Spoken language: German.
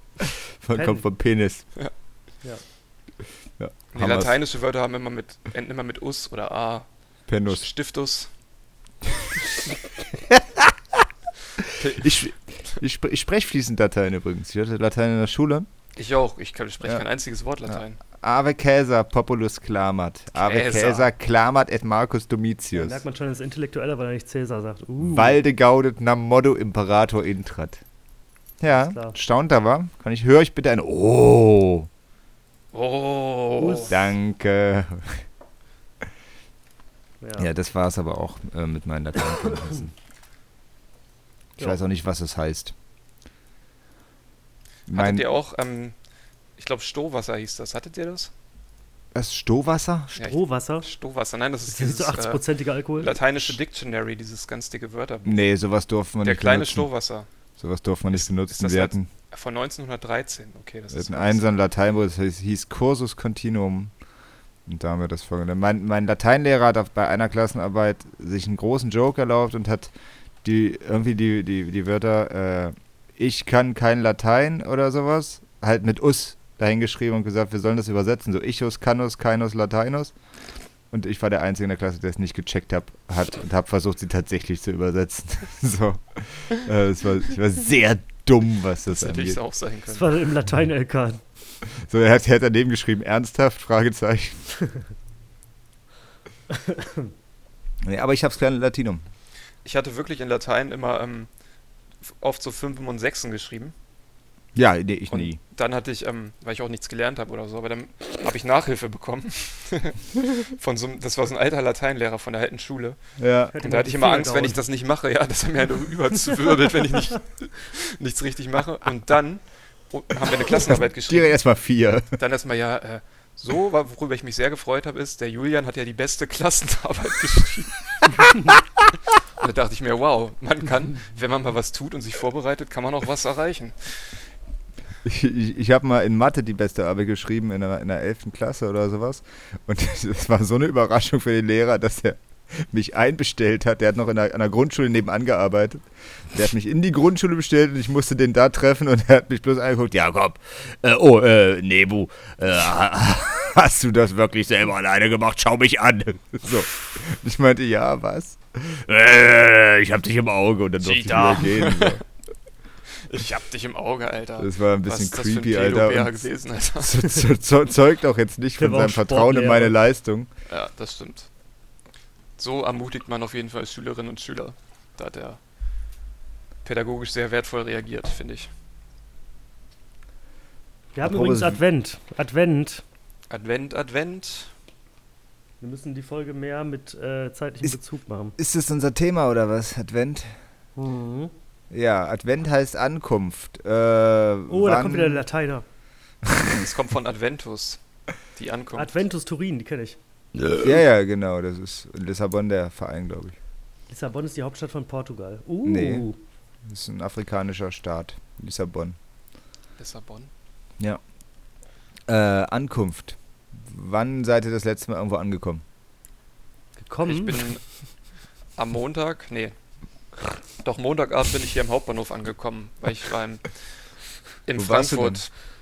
Man Pen. kommt vom Penis. Ja. Ja. Ja, Die Hammers. lateinische Wörter haben immer mit, enden immer mit us oder a. Penus. Stiftus. Ich, ich, spre- ich spreche fließend Latein übrigens. Ich hatte Latein in der Schule. Ich auch. Ich kann- ich spreche Ja. kein einziges Wort Latein. Ave Caesar populus clamat. Ave Caesar. Caesar clamat et Marcus Da Domitius. merkt man schon, das ist intellektueller, weil er nicht Cäsar sagt. Uh, Valde gaudet nam modo imperator intrat. Ja, Alles klar. staunt da war. Kann ich, höre ich bitte ein Oh, Oh. danke. ja. Ja, das war es aber auch äh, mit meinen Lateinkenntnissen. ich Ja. weiß auch nicht, was es heißt. Hattet Mein, ihr auch, ähm, ich glaube, Stohwasser hieß das. Hattet ihr das? Das Stohwasser? Ja, ich- Rohwasser. Stohwasser, nein, das Das ist ist nicht dieses so 80%iger äh, Alkohol. lateinische Dictionary, dieses ganz dicke Wörterbuch. Nee, sowas durfte man Der nicht kleine benutzen. Stohwasser Sowas durfte man nicht Ist- ist benutzen. das Wir jetzt- hatten, von 1913. Okay, das wir ist hatten was. einen so einen Lateinbuch, das hieß, hieß Cursus Continuum. Und da haben wir das vorgenommen. Mein, mein Lateinlehrer hat auf- bei einer Klassenarbeit sich einen großen Joke erlaubt und hat die irgendwie die, die, die Wörter äh, ich kann kein Latein oder sowas halt mit us dahingeschrieben und gesagt, wir sollen das übersetzen. So ichus, canus, keinus, lateinus. Und ich war der Einzige in der Klasse, der es nicht gecheckt hab, hat und habe versucht, sie tatsächlich zu übersetzen. so. Äh, es war, ich war sehr dumm, was das, Das hätte angeht. ich auch sein Das können. war im Latein-LK. So, er hat, er hat daneben geschrieben, ernsthaft? Fragezeichen. nee, aber ich hab's kleine Latinum. Ich hatte wirklich in Latein immer ähm, f- oft so Fünfen und Sechsen geschrieben. Ja, nee, ich Und nie. dann hatte ich, ähm, weil ich auch nichts gelernt habe oder so, aber dann habe ich Nachhilfe bekommen. von so, einem- das war so ein alter Lateinlehrer von der alten Schule. Ja. Und da hatte ich immer Angst, wenn ich das nicht mache, ja, dass er mir eine überzwirbelt, wenn ich nicht, nichts richtig mache. Und dann oh, haben wir eine Klassenarbeit Direkt geschrieben. erstmal vier. Dann erstmal, ja, äh, so, war- worüber ich mich sehr gefreut habe, ist, der Julian hat ja die beste Klassenarbeit geschrieben. Und da dachte ich mir, wow, man kann, wenn man mal was tut und sich vorbereitet, kann man auch was erreichen. Ich, ich, ich habe mal in Mathe die beste Arbeit geschrieben, in der, in der 11. Klasse oder sowas. Und das war so eine Überraschung für den Lehrer, dass er mich einbestellt hat. Der hat noch in einer, einer Grundschule nebenan gearbeitet. Der hat mich in die Grundschule bestellt und ich musste den da treffen und er hat mich bloß angeguckt. Jakob, äh, oh, äh, Nebu, äh, hast du das wirklich selber alleine gemacht? Schau mich an. So. Ich meinte, ja, was? Äh, ich hab dich im Auge und dann durfte ich wieder Cheetah. gehen. So. Ich hab dich im Auge, Alter. Das war ein bisschen Was ist creepy, das für ein Alter. Pedobär Und gewesen, Alter. Ze- ze- ze- zeugt auch jetzt nicht Der von war seinem auch Vertrauen in meine Sportlehrer. Leistung. Ja, das stimmt. So ermutigt man auf jeden Fall Schülerinnen und Schüler. Da hat er pädagogisch sehr wertvoll reagiert, finde ich. Wir haben Warum übrigens ist- Advent. Advent. Advent, Advent. Wir müssen die Folge mehr mit äh, zeitlichem Ist- Bezug machen. Ist das unser Thema oder was? Advent? Mhm. Ja, Advent heißt Ankunft. Äh, Oh, da kommt wieder der Lateiner. Es kommt von Adventus, die ankommt. Adventus Turin, die kenne ich. Ja, ja, genau. Das ist in Lissabon der Verein, glaube ich. Lissabon ist die Hauptstadt von Portugal. Uh. Nee. Das ist ein afrikanischer Staat. Lissabon. Lissabon. Äh, Ankunft. Wann seid ihr das letzte Mal irgendwo angekommen? Gekommen. Ich bin am Montag, nee, doch Montagabend bin ich hier am Hauptbahnhof angekommen, weil ich war im, in Wo warst du Frankfurt,